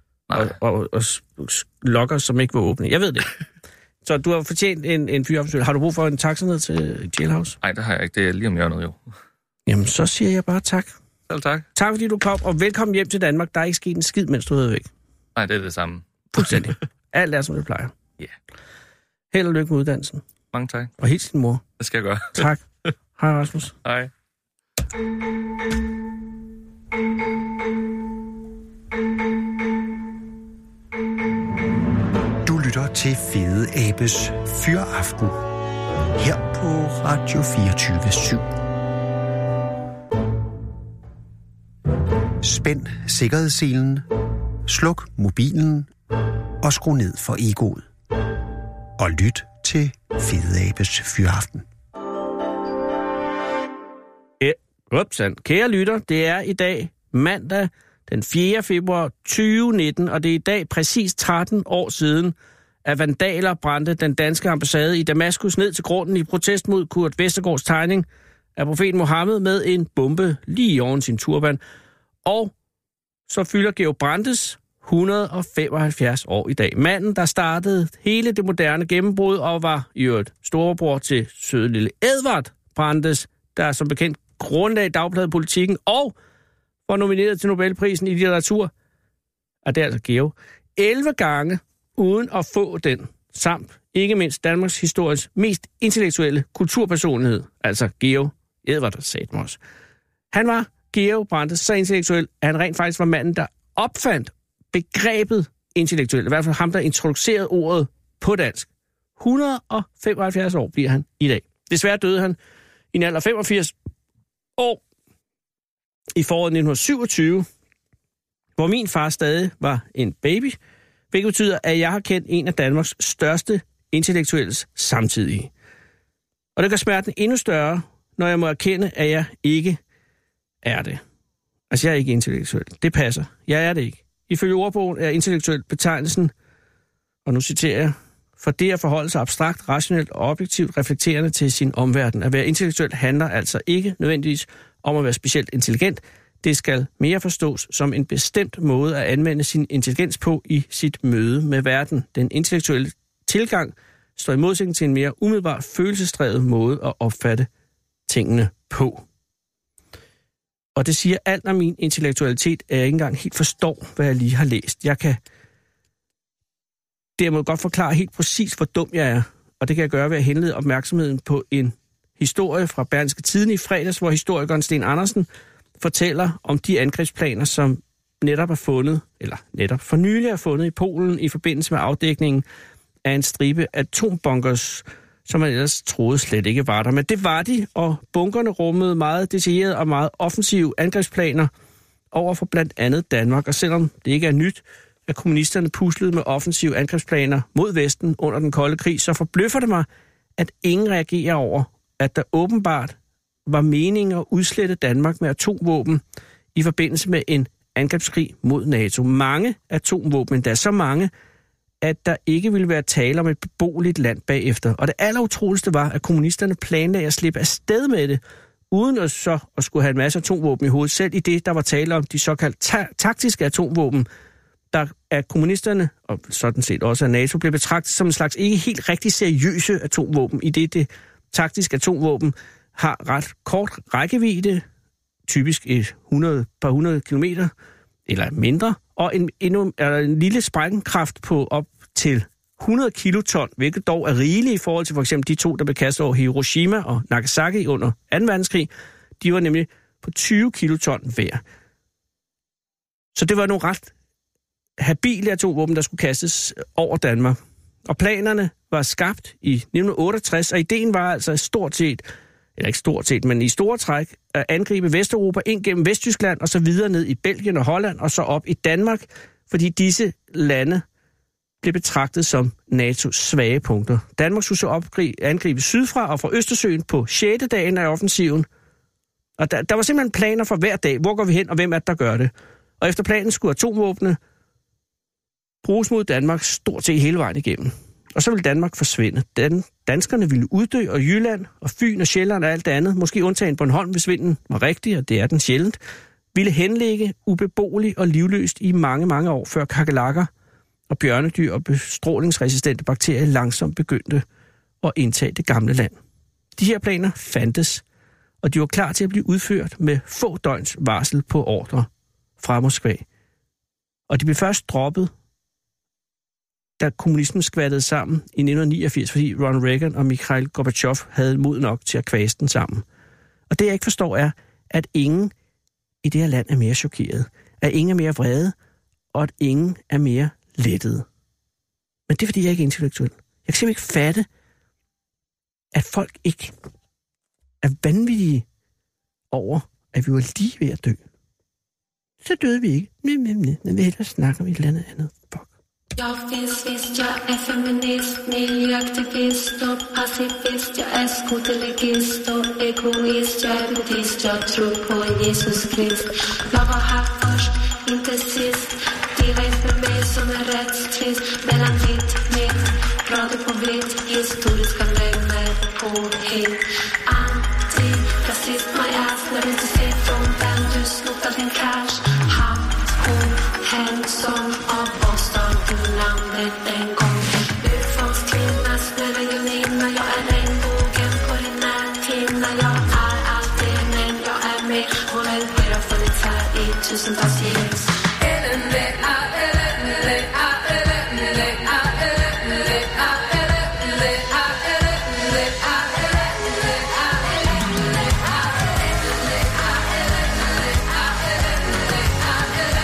Nej. Og, og, og s- s- lokker, som ikke vil åbne. Jeg ved det. så du har fortjent en, en fyraftøl. Har du brug for en taxa ned til Jailhouse? Nej, det har jeg ikke. Det er lige om hjørnet, jo. Jamen, så siger jeg bare tak. Selv tak. Tak fordi du kom, og velkommen hjem til Danmark. Der er ikke sket en skid, mens du havde væk. Nej, det er det samme. Fuldstændig. Alt er, som det plejer. Ja. Held og lykke med uddannelsen. Mange tak. Og hils din mor. Det skal jeg gøre. Tak. Hej, Rasmus. Hej. Du lytter til Fede Abes Fyraften her på Radio 24 Spænd sikkerhedsselen, sluk mobilen og skru ned for egoet. Og lyt til Fede Abes Fyraften. Upsan. Kære lytter, det er i dag mandag den 4. februar 2019, og det er i dag præcis 13 år siden, at vandaler brændte den danske ambassade i Damaskus ned til grunden i protest mod Kurt Vestergaards tegning af profeten Mohammed med en bombe lige oven sin turban. Og så fylder Georg Brandes 175 år i dag. Manden, der startede hele det moderne gennembrud og var i øvrigt storebror til søde lille Edvard Brandes, der som bekendt grundlag i Dagbladet Politikken og var nomineret til Nobelprisen i litteratur, og det er altså Geo, 11 gange uden at få den, samt ikke mindst Danmarks historiens mest intellektuelle kulturpersonlighed, altså Geo Edvard Satmos. Han var Geo Brandes så intellektuel, at han rent faktisk var manden, der opfandt begrebet intellektuel, i hvert fald ham, der introducerede ordet på dansk. 175 år bliver han i dag. Desværre døde han i en alder af 85 år i foråret 1927, hvor min far stadig var en baby, hvilket betyder, at jeg har kendt en af Danmarks største intellektuelles samtidige. Og det gør smerten endnu større, når jeg må erkende, at jeg ikke er det. Altså, jeg er ikke intellektuel. Det passer. Jeg er det ikke. Ifølge ordbogen er intellektuel betegnelsen, og nu citerer jeg, for det at forholde sig abstrakt, rationelt og objektivt reflekterende til sin omverden. At være intellektuel handler altså ikke nødvendigvis om at være specielt intelligent. Det skal mere forstås som en bestemt måde at anvende sin intelligens på i sit møde med verden. Den intellektuelle tilgang står i modsætning til en mere umiddelbart følelsesdrevet måde at opfatte tingene på. Og det siger alt om min intellektualitet, at jeg ikke engang helt forstår, hvad jeg lige har læst. Jeg kan derimod godt forklare helt præcis, hvor dum jeg er. Og det kan jeg gøre ved at henlede opmærksomheden på en historie fra Berlingske Tiden i fredags, hvor historikeren Sten Andersen fortæller om de angrebsplaner, som netop er fundet, eller netop for nylig er fundet i Polen i forbindelse med afdækningen af en stribe atombunkers, som man ellers troede slet ikke var der. Men det var de, og bunkerne rummede meget detaljerede og meget offensive angrebsplaner over for blandt andet Danmark. Og selvom det ikke er nyt, at kommunisterne puslede med offensive angrebsplaner mod Vesten under den kolde krig, så forbløffer det mig, at ingen reagerer over, at der åbenbart var meningen at udslette Danmark med atomvåben i forbindelse med en angrebskrig mod NATO. Mange atomvåben, endda så mange, at der ikke ville være tale om et beboeligt land bagefter. Og det allerutroligste var, at kommunisterne planlagde at slippe afsted med det, uden at så at skulle have en masse atomvåben i hovedet, selv i det, der var tale om de såkaldt ta- taktiske atomvåben, der af kommunisterne, og sådan set også af NATO, blev betragtet som en slags ikke helt rigtig seriøse atomvåben, i det det taktiske atomvåben har ret kort rækkevidde, typisk et 100, par 100 kilometer, eller mindre, og en, endnu, eller en lille sprængkraft på op til 100 kiloton, hvilket dog er rigeligt i forhold til for eksempel de to, der blev kastet over Hiroshima og Nagasaki under 2. verdenskrig. De var nemlig på 20 kiloton hver. Så det var nogle ret habile atomvåben, der skulle kastes over Danmark. Og planerne var skabt i 1968, og ideen var altså stort set, eller ikke stort set, men i store træk, at angribe Vesteuropa ind gennem Vesttyskland og så videre ned i Belgien og Holland og så op i Danmark, fordi disse lande blev betragtet som NATO's svage punkter. Danmark skulle så opgri- angribe sydfra og fra Østersøen på 6. dagen af offensiven. Og der, der var simpelthen planer for hver dag. Hvor går vi hen, og hvem er det, der gør det? Og efter planen skulle atomvåbne bruges mod Danmark stort set hele vejen igennem. Og så ville Danmark forsvinde. Dan- danskerne ville uddø, og Jylland og Fyn og Sjælland og alt det andet, måske undtagen Bornholm, hvis vinden var rigtig, og det er den sjældent, ville henlægge ubeboeligt og livløst i mange, mange år, før kakelakker og bjørnedyr og bestrålingsresistente bakterier langsomt begyndte at indtage det gamle land. De her planer fandtes, og de var klar til at blive udført med få døgns varsel på ordre fra Moskva. Og de blev først droppet da kommunismen skvattede sammen i 1989, fordi Ronald Reagan og Mikhail Gorbachev havde mod nok til at kvæse den sammen. Og det jeg ikke forstår er, at ingen i det her land er mere chokeret, at ingen er mere vrede, og at ingen er mere lettet. Men det er fordi, jeg ikke er intellektuel. Jeg kan simpelthen ikke fatte, at folk ikke er vanvittige over, at vi var lige ved at dø. Så døde vi ikke. Nej, nej, nej. Men vi hellere snakker om et eller andet andet. Fuck. Jag finns visst, jag är feminist, miljöaktivist och pacifist. Jag är skotelegist och egoist. Jag är buddhist, jag tror på Jesus Krist. Jag var här först, inte sist. Det är för mig som en rättstvist mellan ditt, mitt, radio på vitt, historiska lögner på hit. Antirasist, my ass, när du inte ser från vem du snott all din cash. Han, hon, hen, som av tusind patiens.